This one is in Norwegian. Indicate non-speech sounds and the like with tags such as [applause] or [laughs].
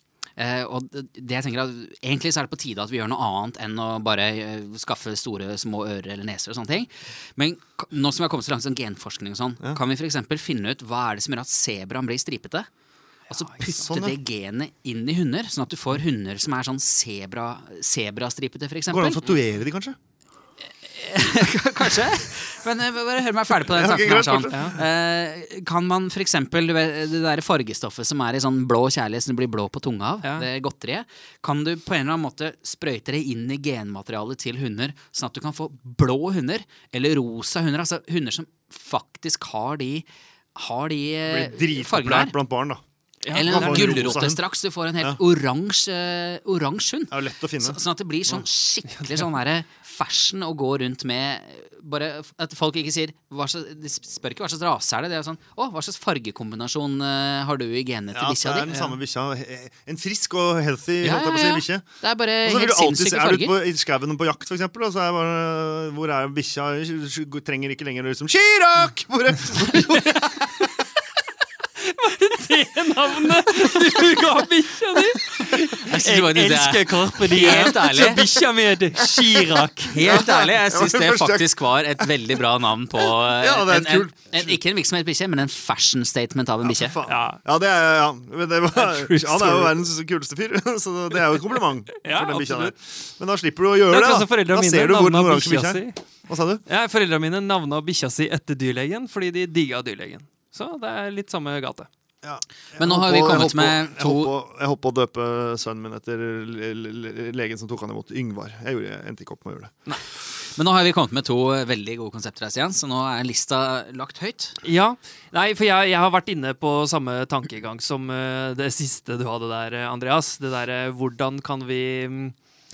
Eh, og det det jeg tenker er at Egentlig så er det på tide at vi gjør noe annet enn å bare eh, skaffe store, små ører eller neser. og sånne ting Men k- nå som vi har kommet så langt som genforskning, og sånn kan vi for eksempel finne ut hva er det som gjør at sebraen blir stripete? Og så putte sant. Sånn, ja. det genet inn i hunder, sånn at du får hunder som er sånn sebra- sebrastripete, for eksempel. Går det an eh, å tatuere de, kanskje? Kanskje. Men eh, bare hør meg ferdig på den Ja, ok, tanken. her greit, sånn. Eh, Kan man for eksempel du vet, det der fargestoffet som er i sånn blå kjærlighet som du blir blå på tunga av, Ja. det godteriet, kan du på en eller annen måte sprøyte det inn i genmaterialet til hunder, sånn at du kan få blå hunder, eller rosa hunder, altså hunder som faktisk har de har de eh, Blir fargene dritpopulært her. blant barn, da. Eller man en får en rosa gulrote hund. straks. Du får en helt Ja. oransje eh, oransje hund. Det er jo lett å Så, finne. sånn at det blir sånn [laughs] skikkelig sånn derre fashion å gå rundt med Bare f- at folk ikke sier hva slags, De spør ikke hva slags rase er det. Det er jo sånn Å, hva slags fargekombinasjon eh, har du i genene Ja, til det bikkja er di? den samme bikkja. eh, En frisk og healthy Ja, holdt jeg ja, på å ja. si, bikkje. Det er bare Og så vil helt du alltid se- sinnssyke Er du farger. på, i skauen på jakt, for eksempel, og så er bare Hvor er bikkja? Trenger ikke lenger å liksom Chirag! [laughs] Hvor er Det navnet du ga bikkja di! Jeg synes det var nydelig, jeg. Carpe Helt ærlig. bikkja mi heter [laughs] Chirag. Helt ærlig, jeg Det var syns det første- faktisk var et veldig bra navn på eh, Ja, det er en, en, kult. en, Ikke en virksomhetsbikkje, men en fashion statement av en bikkje. Faen. Ja. Ja, det er, ja. Men [laughs] det var, true han er jo story. verdens kuleste fyr, [laughs] så det er jo et [laughs] kompliment. Ja, for den bikkja absolutt. der. Men da slipper du å gjøre Det det. er akkurat som Da, foreldrene da mine ser du hvor den navnet oransje bikkja bikkja er. Hva sa du? Ja, Foreldrene mine navna bikkja si etter dyrlegen fordi de digga dyrlegen. Så det er litt samme gate. Ja. Men nå Jeg har vi holdt på- kommet med jeg holdt på- Jeg to- holdt på- jeg holdt på å døpe sønnen min etter l- l- l- legen som tok han imot, Yngvar. Jeg, gjorde, jeg endte ikke opp med å gjøre det. Men nå har vi kommet med to eh, veldig gode konsepter, her, Stian, så nå er lista lagt høyt. Ja, nei, for jeg, jeg har vært inne på samme tankegang som eh, det siste du hadde der, eh, Andreas. Det derre hvordan kan vi mm,